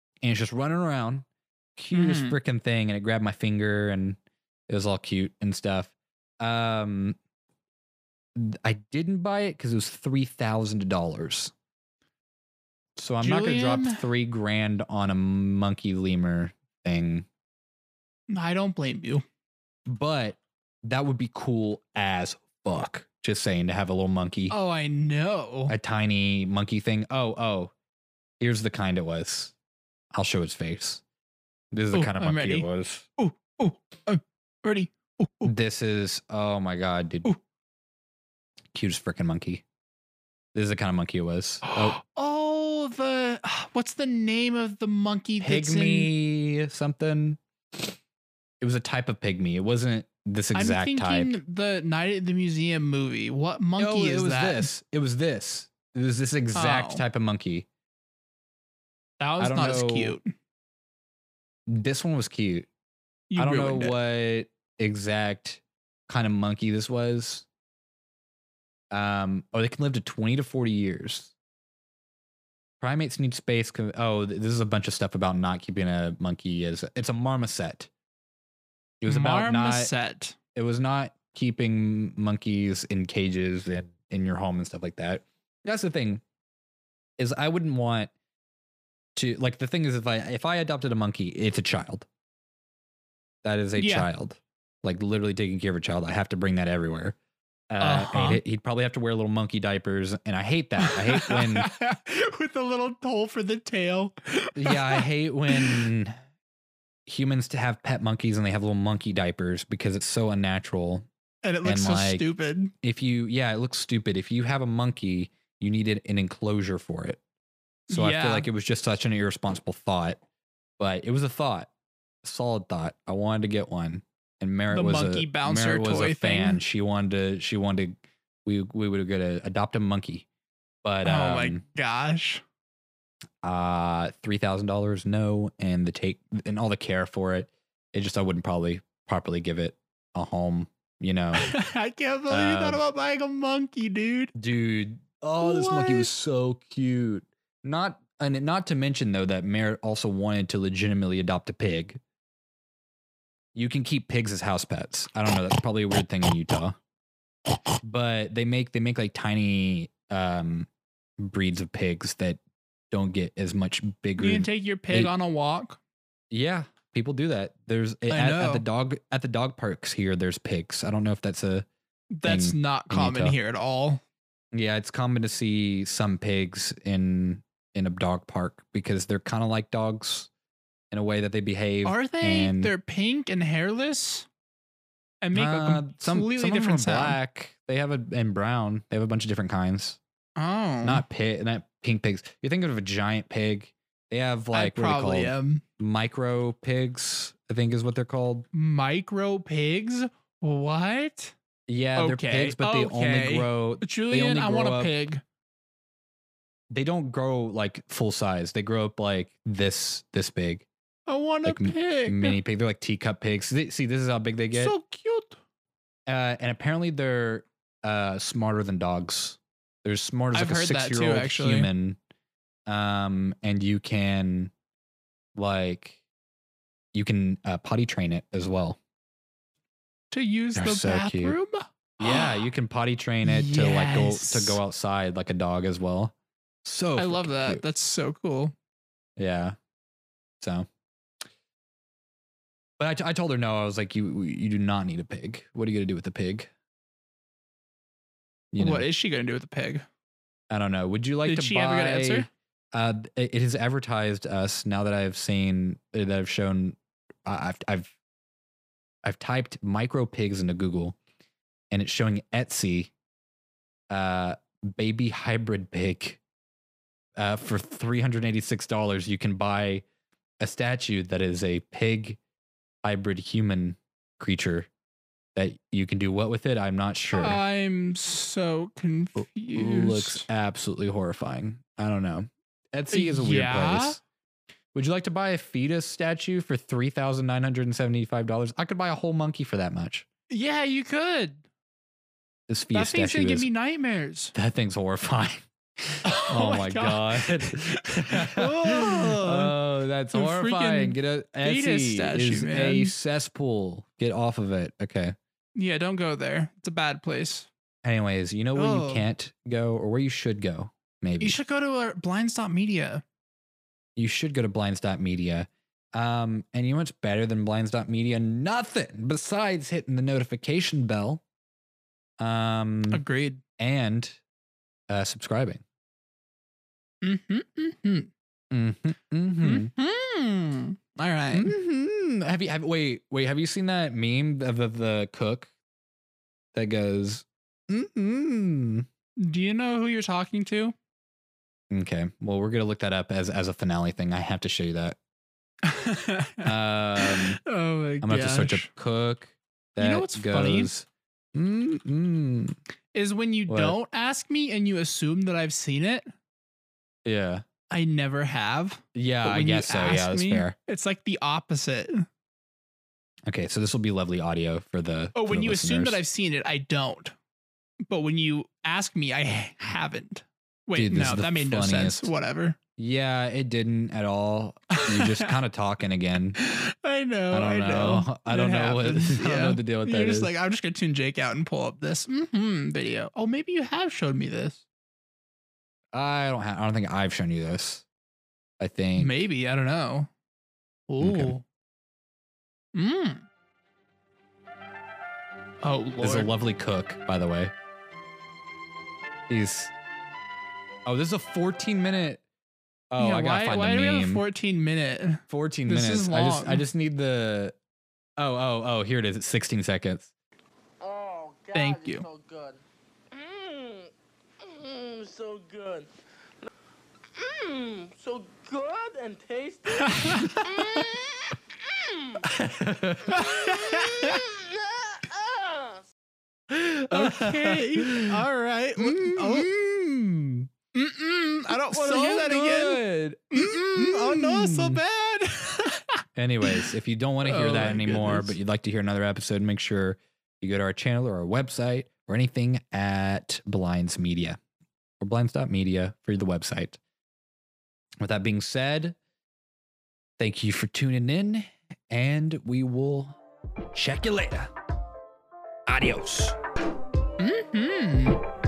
and it's just running around, cutest Mhm. freaking thing, and it grabbed my finger, and it was all cute and stuff. Um, th- I didn't buy it because it was three thousand dollars. So I'm not gonna Julian? drop three grand on a monkey lemur thing, I don't blame you. but that would be cool as fuck. Just saying to have a little monkey, Oh, I know. a tiny monkey thing. Oh, oh, here's the kind it was. I'll show its face. This is the Ooh, kind of I'm monkey ready. it was. Oh, uh, Ready? Ooh, ooh. This is oh my god, dude. Ooh. Cutest freaking monkey. This is the kind of monkey it was. Oh, Oh, the what's the name of the monkey? That's in, pygmy something. It was a type of pygmy. It wasn't this I'm exact thinking type. the Night at the Museum movie. What monkey no, is it was that? this. It was this. It was this exact Oh. type of monkey. That was don't not as know. cute. This one was cute. You I don't know ruined it. what exact kind of monkey this was. Um, oh, they can live to 20 to 40 years. Primates need space. co- Oh, th- this is a bunch of stuff about not keeping a monkey as it's a marmoset. It was about not Marmoset. it was not keeping monkeys in cages and in your home and stuff like that. That's the thing is I wouldn't want to like the thing is if I if I adopted a monkey, it's a child. That is a Yeah. child. Like literally taking care of a child. I have to bring that everywhere. Uh, Uh-huh. and he'd, he'd probably have to wear little monkey diapers and I hate that. I hate when with the little hole for the tail. yeah, I hate when humans to have pet monkeys and they have little monkey diapers because it's so unnatural and it looks and, so like, stupid. if you yeah it looks stupid if you have a monkey you needed an enclosure for it so i Yeah. feel like it was just such an irresponsible thought but it was a thought a solid thought i wanted to get one and Merritt The was monkey a, bouncer Merritt was toy a fan thing. she wanted to she wanted to, we we would go to adopt a monkey but oh my um, gosh. uh three thousand dollars no and the take and all the care for it it just i wouldn't probably properly give it a home you know I can't believe you thought Um, about buying a monkey, dude. Dude, oh, this monkey What? was so cute. Not and not to mention though that Merritt also wanted to legitimately adopt a pig. You can keep pigs as house pets. I don't know. That's probably a weird thing in Utah, but they make they make like tiny um, breeds of pigs that don't get as much bigger. You can take your pig It- on a walk. yeah, people do that. There's at, at know. the dog at the dog parks here. There's pigs. I don't know if that's a That's not in common Utah. here at all. Yeah, it's common to see some pigs in in a dog park because they're kind of like dogs in a way that they behave. Are they? and- They're pink and hairless, and make Uh, a completely some, some of them different are sound. black. They have a and brown. They have a bunch of different kinds. Oh, Not pig, not pink pigs. You think of a giant pig. They have like I what are they probably called? am. Micro pigs, I think is what they're called. Micro pigs. What, Yeah, Okay, they're pigs, but they okay. only grow. Julian? I want grow a up- pig. They don't grow like full size. They grow up like this this big. I want like a m- pig. mini pig. They're like teacup pigs. See, see, this is how big they get. So cute. uh, and apparently they're uh, smarter than dogs. They're as smart as I've like a heard that too, six-year-old actually. human. Um, and you can, like, you can uh, potty train it as well. To use They're the so cute. bathroom. Yeah, you can potty train it to like go to Yes. go outside like a dog as well. So I love freaking that. cute. That's so cool. Yeah. So, but I, t- I told her no. I was like, you you do not need a pig. What are you gonna do with the pig? You know, What is she gonna do with the pig? I don't know. Would you like Did to she buy? have a good answer? Uh, it it has advertised us now that I've seen uh, that I've shown. I- I've I've I've typed micro pigs into Google, and it's showing Etsy, uh, baby hybrid pig, uh, for three hundred eighty six dollars. You can buy a statue that is a pig hybrid human creature that you can do what with it. I'm not sure. I'm so confused. Looks absolutely horrifying. I don't know. Etsy is a weird Yeah? place. Would you like to buy a fetus statue for three thousand nine hundred and seventy-five dollars? I could buy a whole monkey for that much. yeah, you could. This That fetus thing's statue gonna give is me nightmares. that thing's horrifying. Oh, Ugh. oh, that's A freaking horrifying. Get a fetus Etsy statue, is a man. cesspool. Get off of it. Okay. yeah, don't go there. It's a bad place. Anyways, you know where Oh. you can't go or where you should go. Maybe You should go to uh, our Blind Stop Media. you should go to blinds.media. Um, and you know what's better than blinds.media? Nothing besides hitting the notification bell. Um, Agreed. and uh, subscribing. Mm-hmm. Mm-hmm. Mm-hmm, mm-hmm. Mm-hmm. All right. Mhm. Have you have wait wait have you seen that meme of the, the cook that goes mm Do you know who you're talking to? okay well we're gonna look that up as as a finale thing I have to show you that um oh my I'm gonna have to search up cook You that know what's funny? funny mm Is when you What? don't ask me and you assume that I've seen it. yeah I never have. yeah But Uh, I when you guess so yeah ask that's me- fair It's like the opposite. okay so this will be lovely audio for the Oh, for when the you assume that listeners. I've seen it, I don't. But when you ask me, I ha- haven't. Wait, Dude, this no, is the that made no sense. funniest. Whatever. yeah it didn't at all you're just kind of talking again Oh, I know. I don't know. I It don't know what happens. I don't know what the deal with You're that just is. like, I'm just gonna tune Jake out and pull up this hmm video. Oh, maybe you have showed me this. I don't have, I don't think I've shown you this. I think Maybe I don't know. Okay. Ooh. Mm. Oh lord. this is a lovely cook, by the way. He's Oh, this is a 14 minute Oh, yeah, I gotta why, find why the do we have meme. a 14 minute? 14 This minutes. is I just I long. just need the Oh, oh, oh, here it is. It's 16 seconds. Oh, God, Thank it's you. so good. Mmm, mmm, so good. Mmm, so good and tasty. Mmm, mmm, mmm, ah, ah. Okay. All right. Mm-hmm. Oh, Mm. mm-mm. I don't want to So hear that again. good. Mm-mm. Oh no, so Mm. bad. Anyways, if you don't want to hear Oh that my anymore, goodness. but you'd like to hear another episode, make sure you go to our channel or our website or anything at Blinds Media or blinds.media for the website. With that being said, thank you for tuning in and we will check you later. Adios. Hmm.